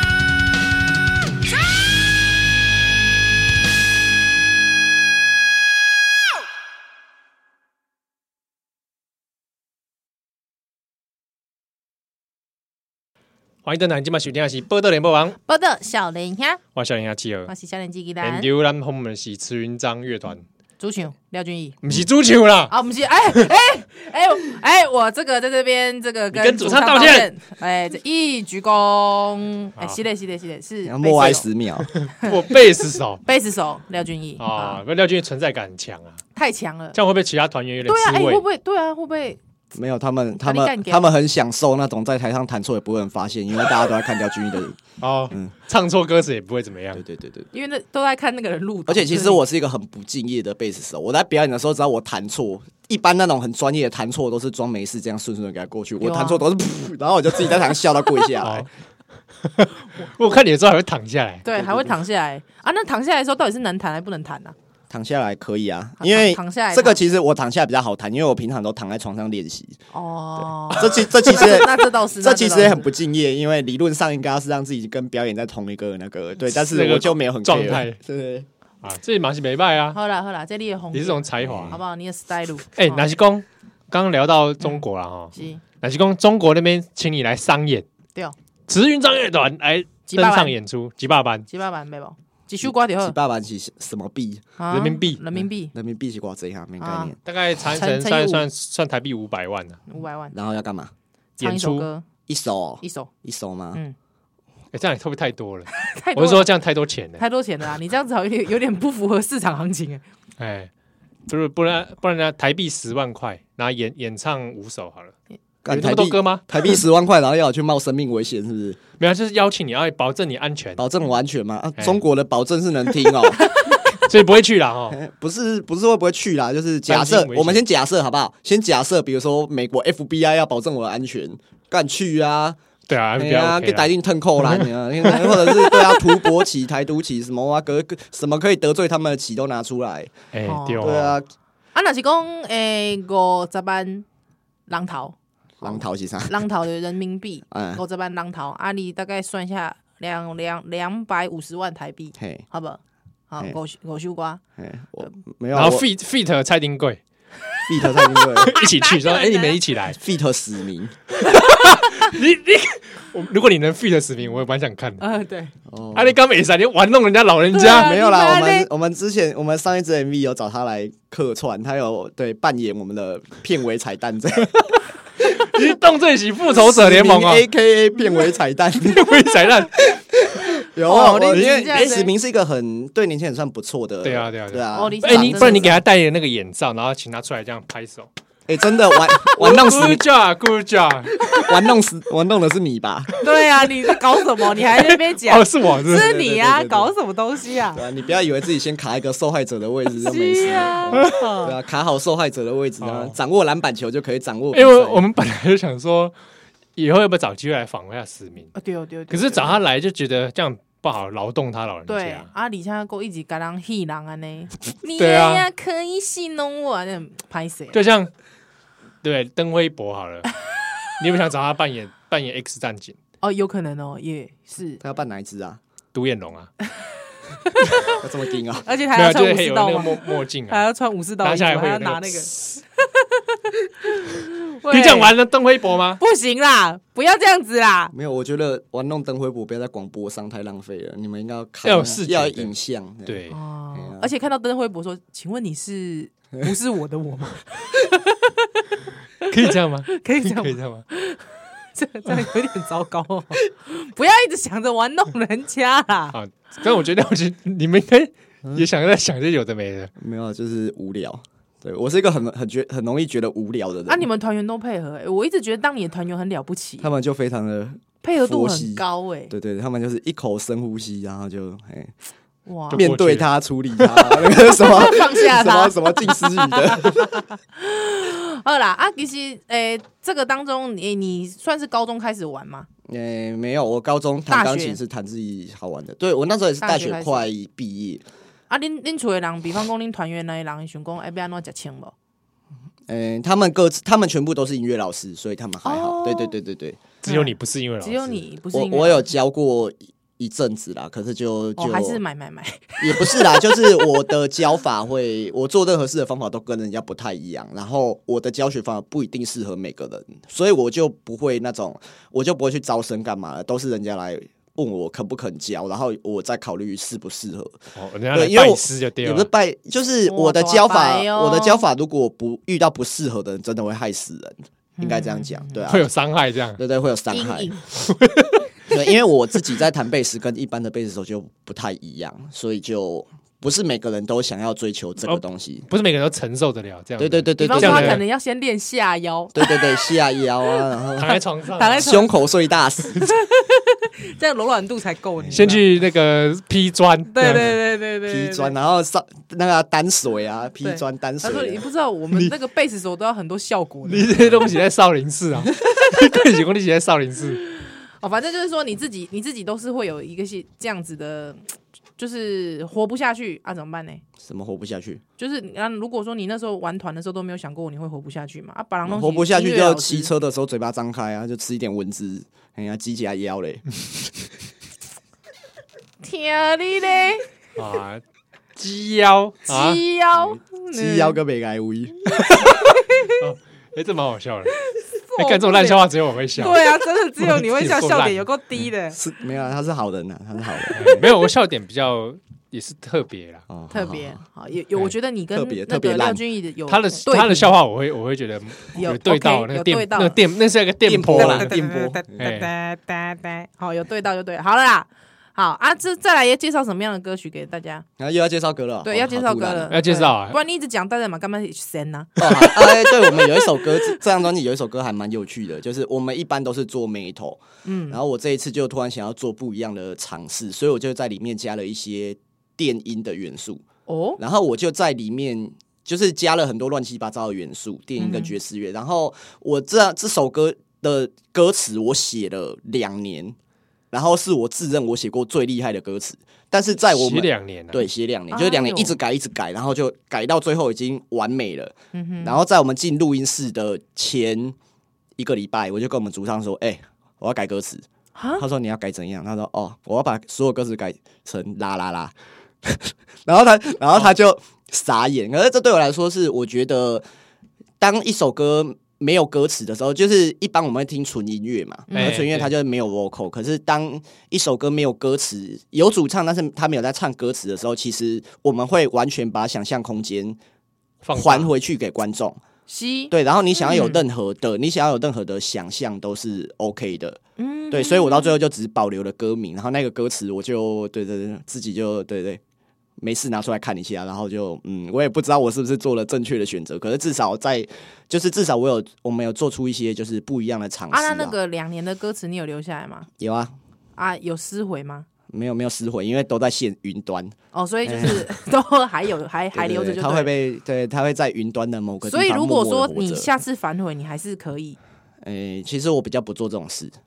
欢迎登台，今晚收听的是《波特联播王》，报道小林呀，我是小林阿七儿我。是小林鸡鸡研蛋，究咱后面是慈云章乐团，主唱廖俊逸。不是足球啦，啊，我们是哎哎哎哎，我这个在这边这个你跟主主唱唱道歉歉，哎，这一鞠躬，好哎，系列系列系列是要默哀贝斯手十秒，哦我贝斯手贝斯手廖俊逸啊啊，，廖俊逸存在感很强啊，太强了，这样会不会其他团员有点对啊，哎，吃会不味？会对啊，会不会 没有他们，把他你干们掉他们很享受那种在台上弹错也不会很发现，因为大家都在看掉军艺的人。哦，唱错歌词也不会怎么样嗯对。对对对。因为那都在看那个人录的？而且其实我是一个很不敬业的贝斯手，我在表演的时候，只要我弹错，一般那种很专业的弹错都是装没事，这样顺顺的给他过去。我有啊弹错都是噗，然后我就自己在台上笑到跪下来哦。，我看你的时候还会躺下来。对还会躺下来啊，那躺下来的时候到底是能弹还是不能弹呢？ 啊躺下来可以啊，躺因为躺下来这个其实我躺下来比较好弹，因为我平常都躺在床上练习。哦，这其这其实 那这倒是，这其实那这也很倒是不敬业，因为理论上应该要是让自己跟表演在同一个那个对，但是那个我就没有很 care 状态对，啊，这马是没败啊，好啦好啦，这里也红，你是这种才华哦啊好。不好？你的 style，哎，哦哪西公刚刚聊到中国了哈，是哪西公中国那边请你来商演，对哦，慈云章乐团来几登百万上演出，几百班几百万没有？几首歌就几好百万起什么币，啊人民币人民币人民币是挂这一下啊没概啊念，大概缠成乘乘算以五算算台币五百万呢。五百万，然后要干嘛？唱一演首出歌，一首一首，一首吗？嗯，哎，这样也会不会太多了？太多我了是说这样太多钱了。太多钱了啊！你这样子好像有点有点不符合市场行情哎。哎，就是不然不然呢，台币十万块，拿演演唱五首好了，干有这台么多币歌吗？台币十万块，然后要我去冒生命危险，是不 是？没有，啊就是邀请你，要保证你安全，保证我安全吗？啊哎，中国的保证是能听 哦，所以不会去哦了 哈。哎不是不是会不会去啦？就是假担设心危险我们先假设好不好？先假设，比如说美国 FBI 要保证我的安全，干去啊！对啊，哎比呀，较给 OK 逮啦。定腾扣篮啊， 或者是对啊，土国旗、台独旗什么啊，各各什么可以得罪他们的旗都拿出来。哎哦，对对哦，啊，啊，那是讲诶五十万浪头，狼逃其啥？浪头的人 民币哎嗯五十万浪头，啊，你大概算一下两两两百五十万台币，嘿，好不好？好，哎嘿五五首瓜，嘿，我没有呃然啊，后我 feet feet 蔡丁贵 feet 在因 为一起去，说哎，你们一起来。 feet 死 名你你， 我如果你能 feet 死命，我也蛮想看的。呃，对，哦啊，你刚没闪，你玩弄人家老人家对啊没有啦，我你们们我们之前我们上一支 MV 有找他来客串，他有对扮演我们的片尾彩 蛋这样。你动这起复仇者联盟 啊， A K A 片尾 彩蛋。会彩 蛋。有哦啊，我你因你为这样子史明是一个很对年轻人算不错的，对啊对啊对对啊哦你。哎，你长得不然你是给他戴那个眼罩，然后请他出来这样拍手。哎真 的玩玩弄史 Good 明， job，Good job。玩弄史玩弄的是你吧？ 对啊，你在搞什 么？你还在那边讲哦，，是我，是不是是你啊，对对对对对搞什么东西啊对？啊，你不要以为自己先卡一个受害者的位置就没是事。 啊，对啊，卡好受害者的位置啊哦，掌握篮板球就可以掌握比赛。因为哎我们本来就想说，以后要不要找机会来访问一下死明？啊对哦对哦，对哦可是找他来就觉得这样不好劳动他老人对家，啊，李佳够一直跟人戏人安尼，你对啊呀可以戏弄我，啊那拍谁？就像对登辉博好了，你有没有想找他扮演 扮演 X 战警哦，有可能哦，也是，他要扮哪一只啊？独眼龙啊？要这么硬啊？ 而且没还有，要就穿武是士有那刀个嘛，墨墨镜还啊，要穿武士刀的拿衣服，下来还会有要拿那个。 你讲完了登辉博吗？不行啦，不要这样子啦，没有，我觉得玩弄灯辉博不要在广播上太浪费了，你们应该要看要有视觉要的有影像。，对，哦啊而且看到登辉博说：“请问你是不是我的我吗可以这样吗？？”可 以这样可以吗？这样吗？这这样有点糟糕哦， 不要一直想着玩弄人家啦。啊，但我觉得，我觉得你们应该也想在想些有的没的。没有，啊就是无聊。对我是一个很很觉很容易觉得无聊的人。啊，你们团员都配合欸，我一直觉得当你的团员很了不起他，们就非常的配合度佛系很高哎，对对，他们就是一口深呼吸，然后就哎、哇就过去了面对他，处理他，那个什么 放下什他么什么近思语的，好啦，啊，其实诶、这个当中，你你算是高中开始玩吗？哎、没有，我高中大学弹钢琴是弹自己好玩的，对我那时候也是大大学开学始快毕业，啊，恁恁厝的人，比方讲恁团员那些人，想讲要不要怎食青无？嗯、他们各自他们全部都是音乐老师，所以他们还好，哦对对对对对，啊只有你不是因为老师只有你不是我因为我有教过一阵子啦，可是就就、我哦还是买买买，也不是啦，就是我的教法会，我做任何事的方法都跟人家不太一样，然后我的教学方法不一定适合每个人，所以我就不会那种，我就不会去招生干嘛的，都是人家来问我肯不肯教，然后我再考虑适不适合。哦，人家来对，因为拜我师就也对不是了。拜，就是我我的大教法，白哦我的教法如果不遇到不适合的人，真的会害死人，应该这样讲，对 啊会，有伤害这样，对对，会有伤害嗯阴。影 对，因为我自己在弹贝斯跟一般的贝斯手就不太一样，所以就不是每个人都想要追求这个东西。不是每个人都承受得哦了这样。对对，对比对对方说他这样可的能要先练下腰，对对对，下腰啊，然后躺在床上，躺在胸口碎 大石，这样柔软度才够你。先去那个劈砖。对对这样子，对对对对，劈砖，然后上那个单水啊，劈对砖单他说：“你水啊。不知道，我们那个贝斯手都要很多效果的你这些东西在少林寺 啊，贵几公里在少林寺，哦。反正就是说，你自己你自己都是会有一个些这样子的，就是活不下去啊，怎么办呢？什么活不下去？就是你啊，如果说你那时候玩团的时候都没有想过你会活不下去嘛，啊，把人活不下去就要骑，车的时候嘴巴张开啊，就吃一点蚊子，哎呀，鸡夹腰嘞。听你嘞，啊，鸡腰啊，鸡腰，鸡腰跟北改无一，哎，这蛮好笑的。 嗯哎，干这种烂笑，话只有我会笑。对啊，真的只 有你会笑，自己做笑烂点有够低的，是没有啊，他是好人呐、啊，他是好人，对，没有，我笑点比较也是特别啦。哦特别好，有有，哎我觉得你跟特别那特别个廖烂俊逸的有他的对他的比笑话，我会我会觉得有对到 OK，那有个对电到那个电那是一个电波电波啦啦。电波哒哒哎哒哒哒，好，有对到就对了，好了啦。好啊，这再来要介绍什么样的歌曲给大家？然后又要介绍歌了，对，好要介绍歌。好突然了，哦要介绍啊对不然你一直讲大家嘛，干嘛啊神呢？好哎，对我们有一首歌，这这张专辑有一首歌还蛮有趣的，就是我们一般都是做 metal，嗯，然后我这一次就突然想要做不一样的尝试，所以我就在里面加了一些电音的元素，哦，然后我就在里面就是加了很多乱七八糟的元素，电影跟爵士乐。然后我这这首歌的歌词我写了两年，然后是我自认我写过最厉害的歌词，但是在我洗们。两年了，对，写两年，哎呦就是两年一直改，一直改，然后就改到最后已经完美了。然后在我们进录音室的前一个礼拜，我就跟我们主唱说：“哎、我要改歌词。”啊他说：“你要改怎样？”他说：“哦，我要把所有歌词改成啦啦啦。” 然后他，然后他就傻眼。可是这对我来说是，我觉得当一首歌。没有歌词的时候，就是一般我们会听纯音乐嘛，哎而纯音乐对它就是没有 vocal。可是当一首歌没有歌词，有主唱，但是他没有在唱歌词的时候，其实我们会完全把想象空间放大还回去给观众。西，对，然后你想嗯要有任何的，你想要有任何的想象都是 OK 的。嗯对，所以我到最后就只保留了歌名，然后那个歌词我就对对对，自己就对对。没事，拿出来看一下，然后就嗯，我也不知道我是不是做了正确的选择，可是至少在，就是至少我有我们有做出一些就是不一样的尝试、啊，那那个两年的歌词你有留下来吗？有啊，啊，有撕毁吗？没有没有撕毁，因为都在线云端，哦，所以就是 都还有还还哎对对留着，对就它会对了。被对，它会在云端的某个地所以方如果默默说地活你着下次反悔，你还是可以，诶、其实我比较不做这种事，